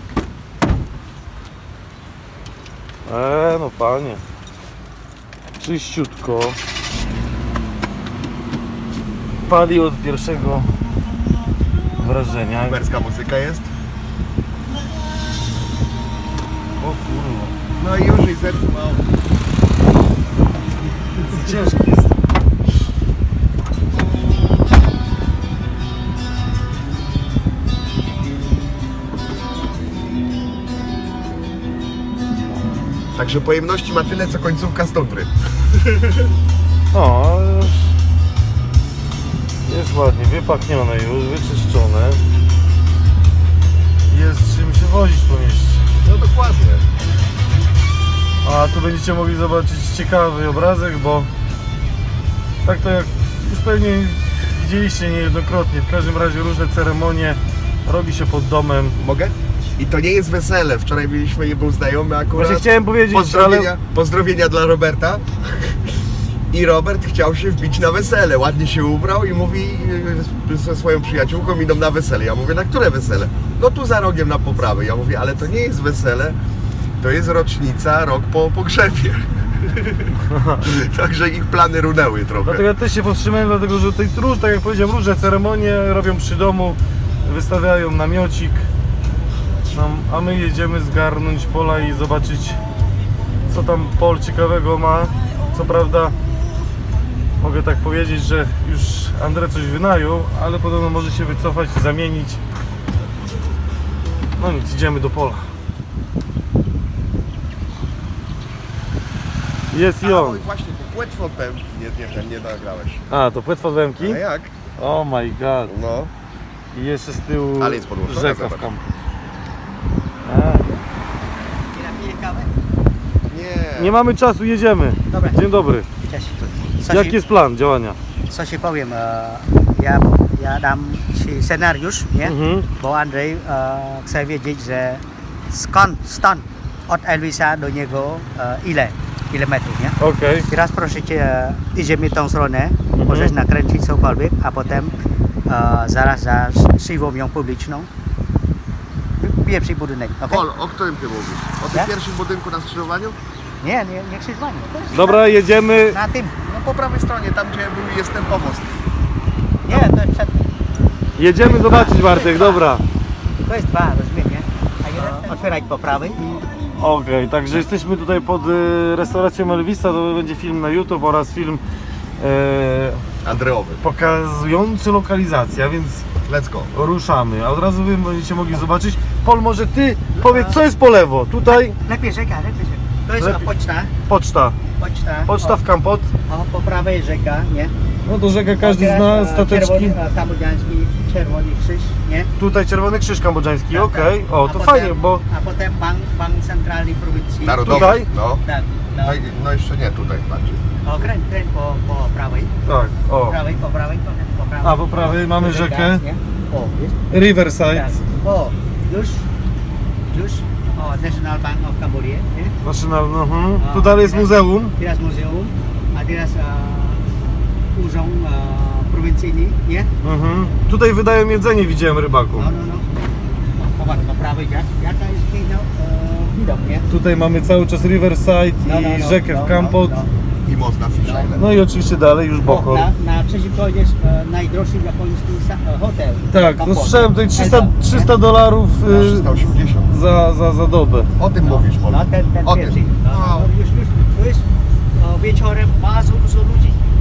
Eee, no panie. Czyściutko. Pali od pierwszego wrażenia. Numerska muzyka jest. O kurwa. No i już i zepsuł mało. Ciężki jest. Także pojemności ma tyle, co końcówka. No, ale już jest ładnie wypachnione już, wyczyszczone. Jest czym się wozić po mieście. No dokładnie. A tu będziecie mogli zobaczyć ciekawy obrazek, bo tak to jak już pewnie widzieliście niejednokrotnie, w każdym razie różne ceremonie robi się pod domem. Mogę? I to nie jest wesele. Wczoraj mieliśmy, nie był znajomy akurat. Właśnie chciałem powiedzieć, Pozdrowienia, ale pozdrowienia dla Roberta. I Robert chciał się wbić na wesele. Ładnie się ubrał i mówi y, ze swoją przyjaciółką idą na wesele. Ja mówię, na które wesele? No tu za rogiem na poprawę. Ja mówię, ale to nie jest wesele, to jest rocznica, rok po pogrzebie. Także ich plany runęły trochę. dlatego ja też się powstrzymałem, dlatego że tutaj róż, tak jak powiedziałem, różne ceremonie robią przy domu, wystawiają namiocik, no, a my jedziemy zgarnąć pola i zobaczyć co tam Pol ciekawego ma. Co prawda mogę tak powiedzieć, że już Andrzej coś wynajął, ale podobno może się wycofać, zamienić. No nic, idziemy do pola. Jest i on. właśnie, bo płetwo pępki nie, nie, nie nagrałeś. A, to płetwa Wemki? A jak? Oh my god. No. I jeszcze z tyłu Ale jest podłączona, rzeka w zobacz. kampu. Nie. Nie mamy czasu, jedziemy. Dobra. Dzień dobry. Cześć. Jaki jest plan działania? co ci powiem, e, ja, ja dam ci scenariusz, nie? Mhm. Bo Andrzej e, chce wiedzieć, że skąd, stąd od Elvisa do niego e, ile kilometrów, nie? Okej. Teraz proszę cię, e, idziemy tą stronę, Mhm. możesz nakręcić cokolwiek, a potem e, zaraz za siłą ją publiczną. Pierwszy budynek, ok? Pol, o którym ty mówisz? O tym Ja? pierwszym budynku na skrzyżowaniu? Nie, nie, się. To jest Dobra, jedziemy. Na tym. No po prawej stronie, tam gdzie był, jest ten pomost. Nie, to jest przed Jedziemy zobaczyć Bartek, dobra. To jest dwa, rozumiem, nie? A jeden otwierać po prawej Okej, także jesteśmy tutaj pod y, restauracją Elvisa, to będzie film na YouTube oraz film e, Andreowy. pokazujący lokalizację, a więc Let's go. ruszamy. A od razu wy będziecie mogli zobaczyć. Pol, może ty powiedz, co jest po lewo? Tutaj lepiej rzeka, lepiej rzeka. To jest Lepiej. poczta, poczta. poczta. Poczta w Kampot. O, o, po prawej rzeka, nie? No to rzeka każdy Teraz, zna, e, stateczki. Czerwony, e, kambodżański, czerwony krzyż, nie? Tutaj Czerwony Krzyż Kambodżański, Tak, okej. tak. O, A to potem- fajnie, bo A potem bank, bank centralny prowincji. Narodowy. Tutaj? No. Tak, no. No, i, no jeszcze nie tutaj bardziej. O, kręć, kręć po, po prawej. tak, Po o. prawej, po prawej, potem po prawej. A po prawej mamy Rzeka, rzekę nie? O, jest. Riverside. Tak. O, już, już. O, National Bank of Cambodia, nie? National, mhm. A, Tu dalej jest teraz- muzeum. Teraz muzeum, a teraz uh, urząd uh, prowincyjny, nie? Mhm. Tutaj wydają jedzenie, widziałem rybaku. No, no, no. Popatrz, po prawej jak, jaka jest kino, uh, widok, nie? Tutaj mamy cały czas Riverside No, no, i no, rzekę no, w Kampot. no, I można Fish Island. No i oczywiście dalej już Bohol. Na, naprzeciwko jest e, najdroższy japoński e, hotel. Tak, no Kampot. słyszałem tutaj 300, Elton, nie? 300 dolarów Na y, 380. za, za, za dobę. O tym mówisz, Paul. No ten, ten O pierwszy. tym. No, no, już, już, to jest e, wieczorem bardzo dużo ludzi.